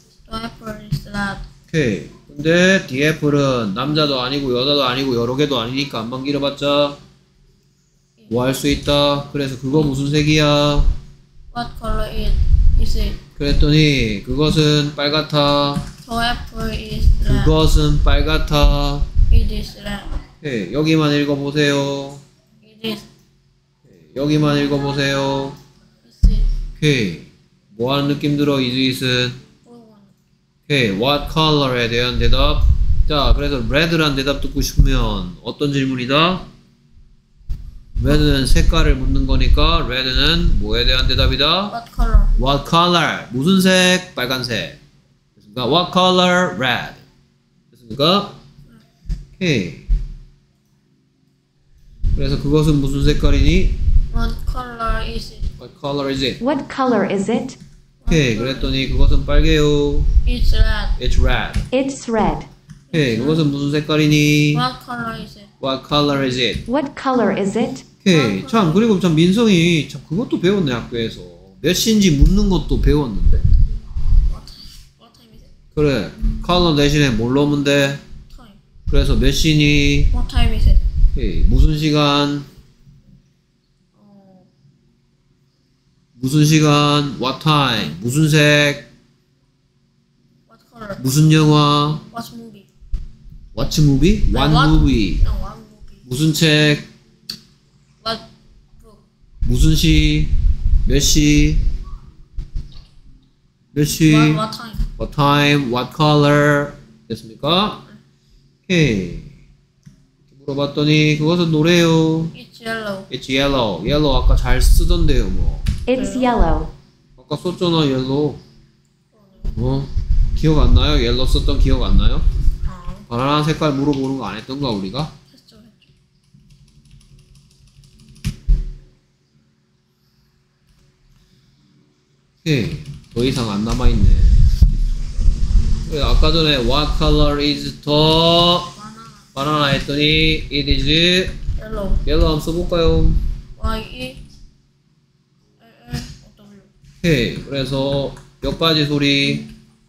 The apple is red. 오케이. 근데 apple은 남자도 아니고 여자도 아니고 여러 개도 아니니까 안만 길어봤자 뭐 할 수 있다. 그래서 그거 무슨 색이야? What color is is it? 그랬더니 그것은 빨갛다. The apple is red. 그것은 빨갛다. It is red. 오케이. 여기만 읽어보세요. It is. 여기만 읽어보세요. Is it? 오케이. 뭐 하는 느낌 들어? Blue one. 오케이. What color에 대한 대답. 자, 그래서 red란 대답 듣고 싶으면 어떤 질문이다? Red는 색깔을 묻는 거니까 red는 뭐에 대한 대답이다? What color? What color? 무슨 색? 빨간색. 됐습니까? What color? red. 됐습니까? 오케이. 그래서 그것은 무슨 색깔이니? What color is it? What color is it? What color is it? 오케이. 그랬더니 그것은 빨개요. It's red. It's red. It's red. 오케이. 그것은 무슨 색깔이니? What color is it? What color is it? What color is it? 오케이. 참 그리고 참 민성이 참 그것도 배웠네 학교에서 몇 시인지 묻는 것도 배웠는데. What what time is it? 그래. 컬러 대신에 뭘 넣으면 돼? Time. 그래서 몇 시니? What time is it? 오케이. 무슨 시간? 어, 무슨 시간? What time? 무슨 색? what color? 무슨 영화? What movie? What movie? What movie? 무슨 책? 무슨 시? 몇 시? 몇 시? What what time? What time? What color? 됐습니까? 오케이. 물어봤더니 그것은 노래요. It's yellow. It's yellow. yellow 아까 잘 쓰던데요, 뭐. It's yellow. 아까 썼잖아, yellow. 어? 기억 안 나요? yellow 썼던 기억 안 나요? 아, 바나나 색깔 물어보는 거 안 했던가, 우리가? 오케이. 더 이상 안 남아있네. 그래, 아까 전에 what color is the Banana. 바나나 했더니 it is Yellow. yellow 한번 써볼까요? Y E L W. 오케이. 그래서 몇 가지 소리?